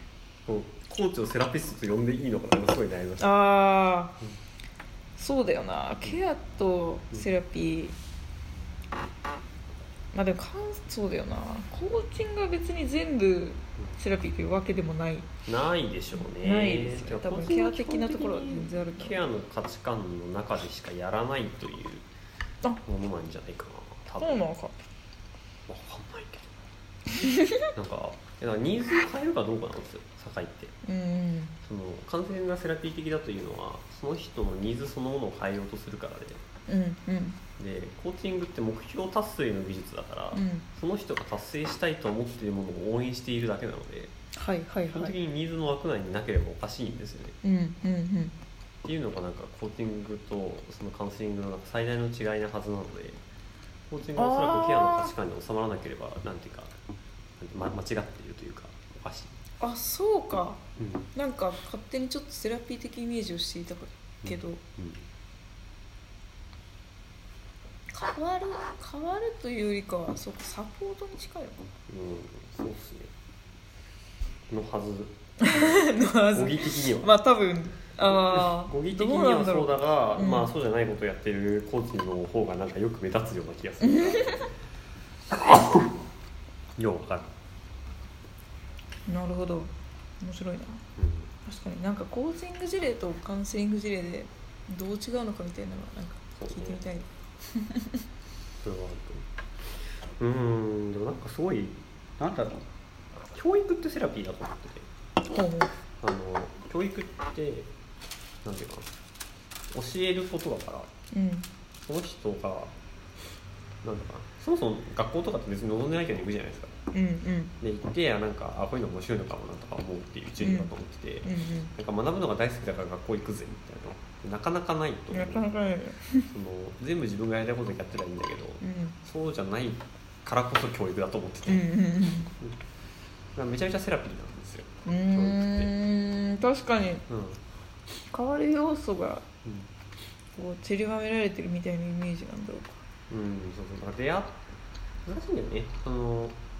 こうコーチをセラピストと呼んでいいのかなすごい悩みましたああ、そうだよなケアとセラピー、まあでもかんそうだよなコーチングは別に全部セラピーというわけでもない、ないでしょうねないですよ多分ケア的なところは全然あるけケアの価値観の中でしかやらないというどあものなんじゃないかな多そうな分わのかかんないけどなんかいやだからニーズを変えるかどうかなんですよ境ってうんその完全なセラピー的だというのはその人のニーズそのものを変えようとするからうんうんででコーチングって目標達成の技術だから、うんその人が達成したいと思っているものを応援しているだけなのではいはい基本は的いにニーズの枠内になければおかしいんですよね、うんうんうんっていうのがなんかコーチングとそのカウンセリングのなんか最大の違いなはずなのでコーチングはおそらくケアの価値観に収まらなければなんていうか、ま、間違っているというかおかしい、あそうかうんなんか勝手にちょっとセラピー的イメージをしていたけど、変わる変わるというよりかはそうかサポートに近いのかうん、そうっすねのはず な語義的には、まあ多分ああ語義的にはそうだがうんまあそうじゃないことをやってるコーチの方がなんかよく目立つような気がするようわかる、なるほど面白いなうん、確かになんかコーチング事例とカウンセリング事例でどう違うのかみたいなのはなんか聞いてみたい、それはあると思ううんでもなんかすごいなんだろう教育ってセラピーだと思っててほうほうあの教育ってなんていうかな教えることだからうんその人がなんだかなそもそも学校とかって別に望んでないけど行くじゃないですかうんうんで行ってあなんかあこういうの面白いのかもなとか思うっていう順位だと思ってて、うんなんか学ぶのが大好きだから学校行くぜみたいななかなかないとうん思なうかなかないよその全部自分がやりたいことやってたらいいんだけど、うんそうじゃないからこそ教育だと思ってて、うんだかうんうんらめちゃめちゃセラピーなんですよ、うーん確かにうんうん変わる要素がこう散りばめられてるみたいなイメージなんだろうかうん、そうそうだから出会っ難しいんだよねその